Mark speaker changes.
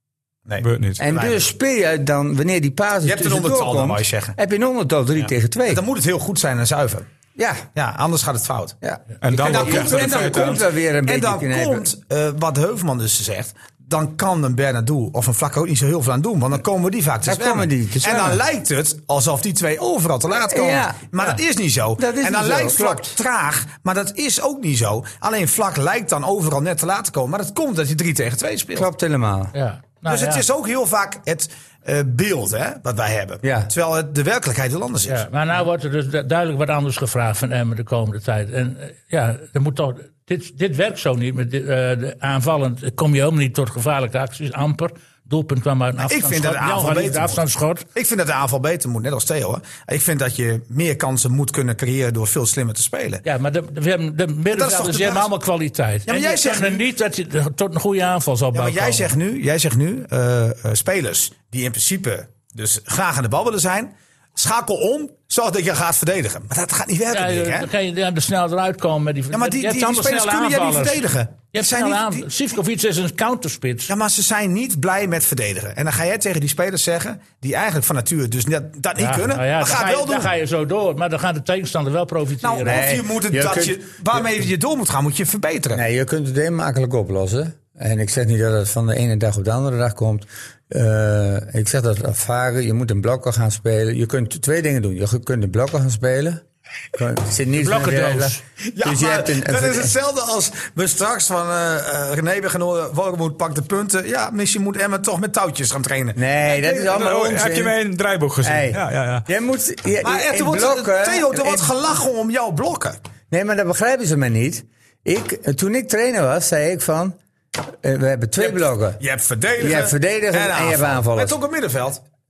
Speaker 1: Nee.
Speaker 2: Gebeurt niet.
Speaker 3: En
Speaker 1: Weinig.
Speaker 3: dus speel je dan, wanneer die paas
Speaker 1: Je hebt een ondertal dan, wou je zeggen.
Speaker 3: Heb je een ondertal 3 tegen 2.
Speaker 1: Dan moet het heel goed zijn en zuiver.
Speaker 3: Ja,
Speaker 1: Ja, anders gaat het fout.
Speaker 3: ja.
Speaker 2: En dan,
Speaker 1: En dan
Speaker 2: wordt
Speaker 1: komt,
Speaker 2: het
Speaker 1: en dan
Speaker 2: feit aan.
Speaker 3: komt er weer een
Speaker 1: En
Speaker 3: beetje
Speaker 1: dan
Speaker 3: knijpen.
Speaker 1: komt, eh, wat Heuvelman dus zegt, dan kan een Bernardo of een Vlak ook niet zo heel veel aan doen. Want dan komen die vaak te
Speaker 3: Dan
Speaker 1: zwemmen.
Speaker 3: komen die te
Speaker 1: en dan
Speaker 3: zwemmen.
Speaker 1: lijkt het alsof die twee overal te laat komen.
Speaker 3: Ja.
Speaker 1: Maar dat is niet zo.
Speaker 3: Dat is
Speaker 1: en dan
Speaker 3: niet zo,
Speaker 1: lijkt Vlak
Speaker 3: klopt.
Speaker 1: traag, maar dat is ook niet zo. Alleen Vlak lijkt dan overal net te laat te komen. Maar dat komt dat hij 3 tegen 2 speelt.
Speaker 3: klopt helemaal.
Speaker 4: Ja. Nou,
Speaker 1: Dus het
Speaker 4: ja.
Speaker 1: is ook heel vaak het eh, beeld hè, wat wij hebben.
Speaker 3: Ja.
Speaker 1: Terwijl het de werkelijkheid heel anders is.
Speaker 4: Ja, maar nou wordt er dus du- duidelijk wat anders gevraagd van Emmen de komende tijd. En eh, ja, er moet toch, dit, dit werkt zo niet. Met dit, eh, de aanvallend kom je helemaal niet tot gevaarlijke acties, amper. Doelpunt kwam uit een
Speaker 1: ik vind
Speaker 4: afstandsschot.
Speaker 1: dat de aanval
Speaker 4: Jan van Lies,
Speaker 1: beter
Speaker 4: de
Speaker 1: moet.
Speaker 4: afstandsschot.
Speaker 1: Ik vind dat de aanval beter moet, net als Theo. Hè. Ik vind dat je meer kansen moet kunnen creëren door veel slimmer te spelen.
Speaker 4: Ja, maar de, de, we hebben- de
Speaker 1: toch de
Speaker 4: middenvelders die hebben
Speaker 1: basis?
Speaker 4: allemaal kwaliteit.
Speaker 1: maar
Speaker 4: En
Speaker 1: jij
Speaker 4: die
Speaker 1: zegt
Speaker 4: kunnen
Speaker 1: nu-
Speaker 4: niet dat je de- tot een goede aanval zal
Speaker 1: Ja, maar
Speaker 4: bouwen.
Speaker 1: jij zegt nu, jij zegt nu eh, eh, spelers die in principe dus graag aan de bal willen zijn, schakel om, zorg dat je gaat verdedigen. Maar dat gaat niet werken,
Speaker 4: Ja,
Speaker 1: Dick,
Speaker 4: je-
Speaker 1: hè?
Speaker 4: dan kan je er snel eruit komen. Met die,
Speaker 1: Ja, maar die,
Speaker 4: je hebt
Speaker 1: die, die
Speaker 4: allemaal
Speaker 1: spelers
Speaker 4: snelle
Speaker 1: kunnen jij niet
Speaker 4: aanvallers.
Speaker 1: verdedigen.
Speaker 4: Je hebt
Speaker 1: Zijn
Speaker 4: snelle
Speaker 1: niet-
Speaker 4: aanvallers.
Speaker 1: die-
Speaker 4: Sivkovic is een counterspits.
Speaker 1: Ja, maar ze zijn niet blij met verdedigen. En dan ga jij tegen die spelers zeggen, die eigenlijk van nature dus net, dat niet
Speaker 4: Ja,
Speaker 1: kunnen,
Speaker 4: nou ja, dan
Speaker 1: maar ga
Speaker 4: ga
Speaker 1: het
Speaker 4: je-
Speaker 1: wel
Speaker 4: Dan ga
Speaker 1: doen.
Speaker 4: je zo door. Maar dan gaan de tegenstander wel profiteren.
Speaker 1: Nou, of je moet het,
Speaker 3: je
Speaker 1: dat
Speaker 3: kunt-
Speaker 1: je, waarmee je door moet gaan, moet je verbeteren.
Speaker 3: Nee, je kunt het heel makkelijk oplossen. En ik zeg niet dat het van de ene dag op de andere dag komt. Eh, ik zeg dat ervaren. Je moet een blokker gaan spelen. Je kunt twee dingen doen. Je kunt een blokker gaan spelen. Er zit niets meer in de
Speaker 4: blokkendoos.
Speaker 3: regel.
Speaker 1: Ja,
Speaker 3: Dus je
Speaker 1: maar
Speaker 3: hebt een-
Speaker 1: dat
Speaker 3: een-
Speaker 1: is hetzelfde als we straks van eh eh, René Begenoor, Wormoed pakt de punten. Ja, misschien moet Emma toch met touwtjes gaan trainen.
Speaker 3: Nee, dat is allemaal onzin.
Speaker 2: Oh, Heb je mijn draaiboek gezien?
Speaker 3: Hey,
Speaker 2: Ja, ja, ja.
Speaker 3: Je moet, je,
Speaker 1: Maar echt,
Speaker 3: in
Speaker 1: er wordt, eh,
Speaker 3: blokken-
Speaker 1: Theo, er wordt
Speaker 3: in-
Speaker 1: gelachen om jouw blokken.
Speaker 3: Nee, maar dat begrijpen ze mij niet. Ik, eh, toen ik trainer was, zei ik van... eh, we hebben twee blokken.
Speaker 1: Je hebt verdedigen.
Speaker 3: Je hebt verdedigen en je hebt aanvallers.
Speaker 1: Het ook een middenveld.